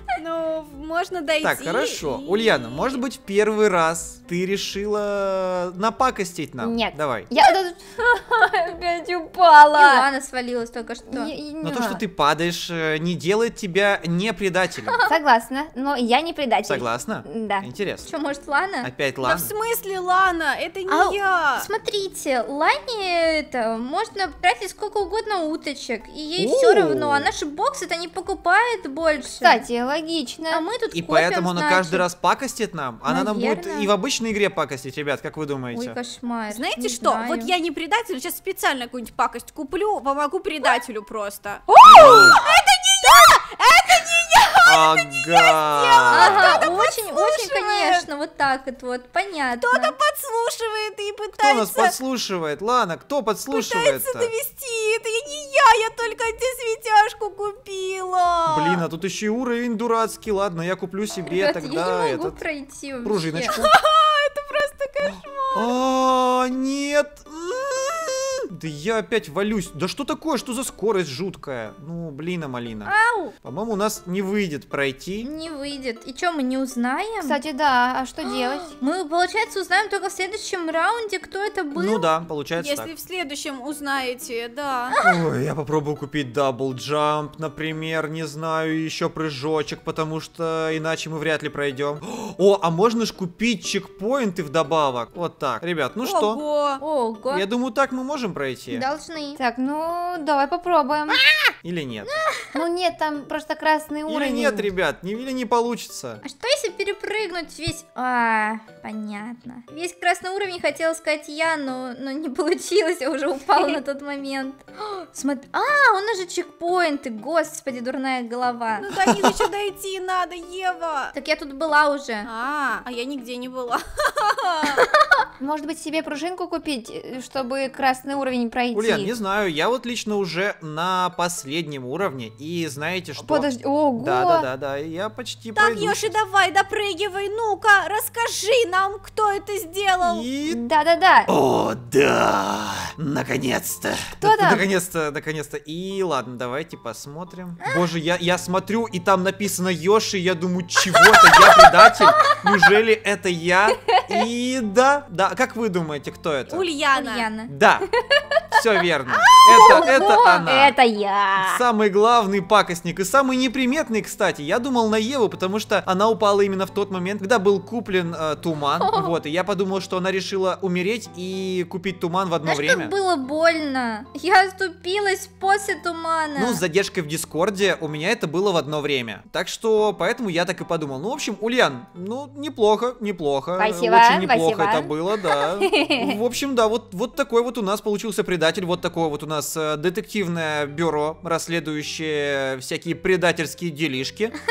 Ну, можно дойти. Так, хорошо. и- Ульяна, может быть, в первый раз ты решила напакостить нам? Нет. Давай. Я опять упала. Илана свалилась только что. Но то, что ты падаешь, э, не делает тебя не предателем. Согласна, но я не предатель. Согласна? Да. Интересно. Что, может, Лана? Опять Да Лана? в смысле, Лана? Это не А, я. Смотрите, Лане это можно тратить сколько угодно уточек, и ей О. все равно. Она же боксы-то не покупает больше. Кстати, а логично. мы тут И копим, поэтому она значит. каждый раз пакостит нам? Она нам будет Наверное. и в обычной игре пакостить, ребят, как вы Ой, думаете? кошмар. Знаете не что? знаю. Вот я не предатель, сейчас специально какую-нибудь пакость куплю, помогу предателю просто. Ага. Ага, очень, очень, конечно, вот так вот, вот, понятно. Кто-то подслушивает и Кто нас пытается, подслушивает? Лана, кто подслушивает пытается довести. Это я не я, я только антисветяшку купила. Блин, а тут еще и уровень дурацкий. Ладно, я куплю себе Ребят, тогда я не могу этот пройти вообще. пружиночку. Это просто кошмар. А, нет. Да я опять валюсь. Да что такое? Что за скорость жуткая? Ну, блин, а малина. Ау, По-моему, у нас не выйдет пройти. не выйдет. И что, мы не узнаем? Кстати, да, а что делать? Мы, получается, узнаем только в следующем раунде, кто это был. Ну да, получается Если в следующем узнаете, да. так. Ой, я попробую купить дабл джамп, например, не знаю, еще прыжочек, потому что иначе мы вряд ли пройдем. О, а можно ж купить чекпоинты вдобавок. Вот так. Ребят, ну что? Ого. Ого, Я думаю, так мы можем пройти. должны. Так, ну, давай попробуем. Или нет? Ну нет, там просто красный Или уровень. нет, ребят, не, или не получится. А что если перепрыгнуть весь... А, понятно. Весь красный уровень хотела сказать я, но, но не получилось, я уже упала на тот момент. Смотри, а, у нас же чекпоинты, господи, дурная голова. Ну до них еще дойти надо, Ева. Так я тут была уже. А, а я нигде не была. Может быть, себе пружинку купить, э, чтобы красный уровень пройти? Ульян, не знаю, я вот лично уже на последнем уровне, и знаете что? Подожди, ого! Да, да, да, да, я почти Так, пройду. Ёши, давай, допрыгивай, ну-ка, расскажи нам, кто это сделал. И... Да-да-да. О, да! Наконец-то! Кто там? Наконец-то, наконец-то. И ладно, давайте посмотрим. Боже, я, я смотрю, и там написано Йоши, я думаю, чего это? Я предатель? Неужели это я? И да, да, как вы думаете, кто это? Ульяна. Ульяна. Да, все верно. Это, это она. Это я. Самый главный пакостник и самый неприметный, кстати. Я думал на Еву, потому что она упала именно в тот момент, когда был куплен э, туман. Вот, и я подумал, что она решила умереть и купить туман в одно Знаешь, время. как было больно? Я оступилась после тумана. Ну, с задержкой в Дискорде у меня это было в одно время. Так что, поэтому я так и подумал. Ну, в общем, Ульян, ну, неплохо, неплохо. Спасибо, Очень неплохо спасибо. это было, да. В общем, да, вот, вот такой вот у нас получился предатель. Вот такое вот у нас э, детективное бюро, расследующее всякие предательские делишки.